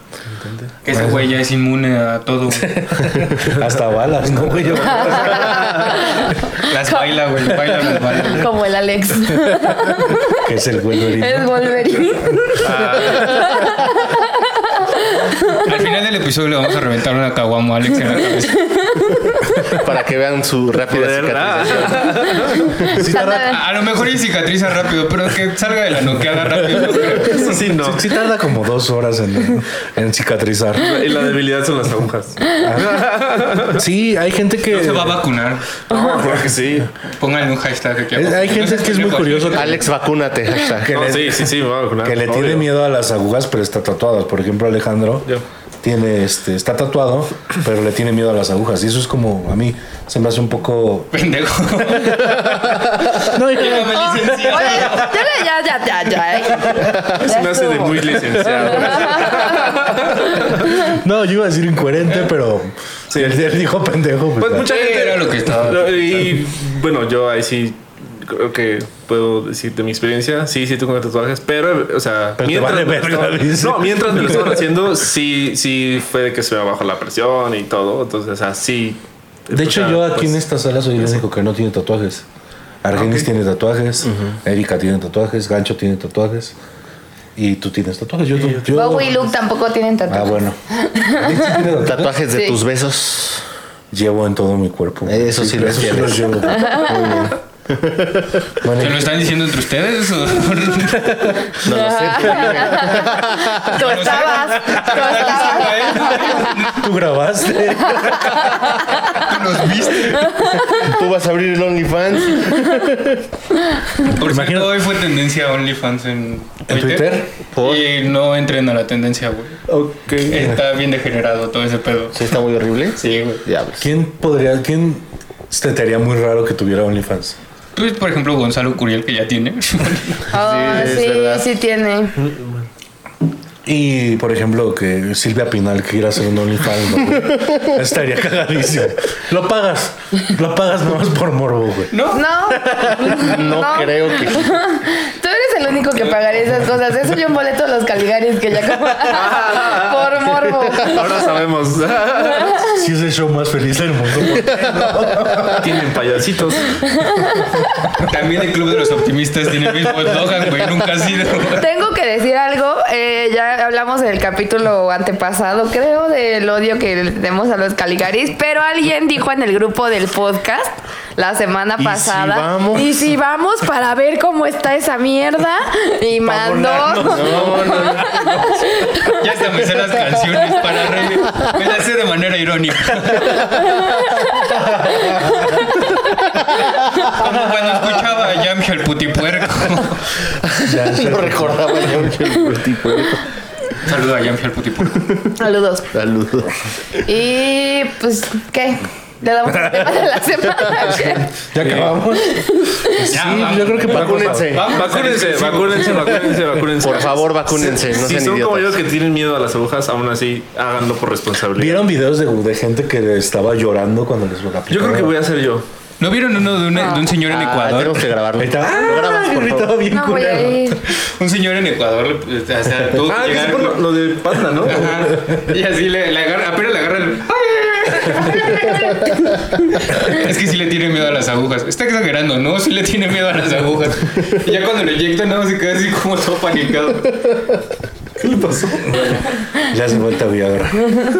que ese güey ya es inmune a todo. Hasta balas, ¿no, güey? Yo- Las baila, güey, baila, las baila. Como el Alex. que es el güey Lorino. Es Wolverine. Al final del episodio le vamos a reventar una caguamo a Alex en la cabeza. Para que vean su rápida ¿Verdad? cicatrización. Anda- A lo mejor y cicatriza rápido, pero que salga de la noqueada rápido. Eso sí, no. Sí tarda como dos horas en, en cicatrizar. Y la debilidad son las agujas. Sí, hay gente que. No se va a vacunar. No, creo que sí. Pónganle un hashtag aquí Es- abajo. hay gente que es muy curioso que- Alex, vacúnate. hashtag. que No, le, sí, sí, sí, me voy a vacunar. que le tiene Obvio. miedo a las agujas, pero está tatuado. Por ejemplo, Alejandro Yo. tiene, este, está tatuado, pero le tiene miedo a las agujas. Y eso es como a mí se me hace un poco. Pendejo. No, y- Dígame, licenciado. Oye, ya, ya, ya, ya, ya, ¿eh? Se me hace de muy licenciado. no, yo iba a decir incoherente, pero si él, él dijo pendejo. pues, Pues ya. mucha Sí, gente era lo que estaba No, Y bueno, yo ahí sí creo que puedo decir de mi experiencia. Sí, sí tengo tatuajes, pero, o sea, Pero te vale me lo verga, estaban- dice. no, mientras me lo estaban haciendo, sí, sí fue de que se me bajó la presión y todo. Entonces, o sea, sí. De hecho, O sea, yo aquí pues, en esta sala soy el único que no tiene tatuajes. Argenis tiene tatuajes, Erika tiene tatuajes, Gancho tiene tatuajes. Y tú tienes tatuajes. Yo, yo- Bowie y Luke tampoco tienen Ah, tatuajes. bueno. Él sí tiene tatuajes. Tatuajes de Sí. tus besos. Llevo en todo mi cuerpo. Eso sí lo eso tienes. los llevo. Muy bien. Bueno, ¿Se lo están diciendo entre ustedes? o? No lo sé. Tú estabas, tú estabas. tú grabaste. ¿Tú los viste? Tú vas a abrir el OnlyFans. Por Imagino- cierto, hoy fue tendencia OnlyFans en ¿En Twitter? Twitter. ¿Por? Y no entren a la tendencia, güey. Está bien degenerado todo ese pedo. Sí, está muy horrible. pues. Sí, güey. Diablos. ¿Quién podría, quién se te haría muy raro que tuviera OnlyFans? Pues, por ejemplo, Gonzalo Curiel, que ya tiene. Oh, es sí, verdad. sí tiene. Y por ejemplo, que Silvia Pinal que quiera hacer un OnlyFans, ¿no, güey? estaría cagadísimo. Lo pagas, lo pagas nomás por morbo, güey. no, No, No, creo que. Tú eres el único que pagaría esas cosas. Eso yo un boleto a los Caligaris que ya como por morbo. Ahora sabemos. Si es el show más feliz del mundo. güey. Tienen payasitos. también el Club de los Optimistas tiene el mismo eslogan, güey. Nunca ha sido. Tengo que decir algo. eh, ya hablamos en el capítulo antepasado, creo, del odio que le tenemos a los Caligaris. Pero alguien dijo en el grupo del podcast la semana ¿Y si pasada. vamos? Y si vamos para ver cómo está esa mierda. Y Pa' mandó. volarnos. No, no, no. Ya hasta me sé las canciones para reír. Me las sé de manera irónica. Como cuando escuchaba a Yamcha el putipuerco. Ya, ya. No recordaba yo el tipo. Saluda a Yamcha el putipuerco. Saludos. Saludos. Y pues, ¿qué? Le damos el tema de la semana. ¿qué? Ya acabamos. Sí, vamos. yo creo que para Vacúnense. Vamos a ser Vacúnense, exclusivos. vacúnense, vacúnense, vacúnense. Por favor, vacúnense. No si sean son como yo idiotas. que tienen miedo a las agujas, aún así háganlo por responsabilidad. ¿Vieron videos de, de gente que estaba llorando cuando les lo aplicaron? Yo creo que voy a ser yo. ¿No vieron uno de, una- de un señor en Ah, Ecuador? tenemos que grabarlo. Ahí está. Lo grabas, por Gritaba favor. bien No voy culero. a ir. Un señor en Ecuador, o sea, tuvo Ah, que que es llegar- por lo, lo de panda, ¿no? Ajá. Y así le, le agarra, apenas le agarra el. Es que sí le tiene miedo a las agujas. Está exagerando, ¿no? Sí le tiene miedo a las agujas. Y ya cuando lo inyectan, nada más se queda así como todo panicado. ¿Qué le pasó? Ya se vuelta Viagra.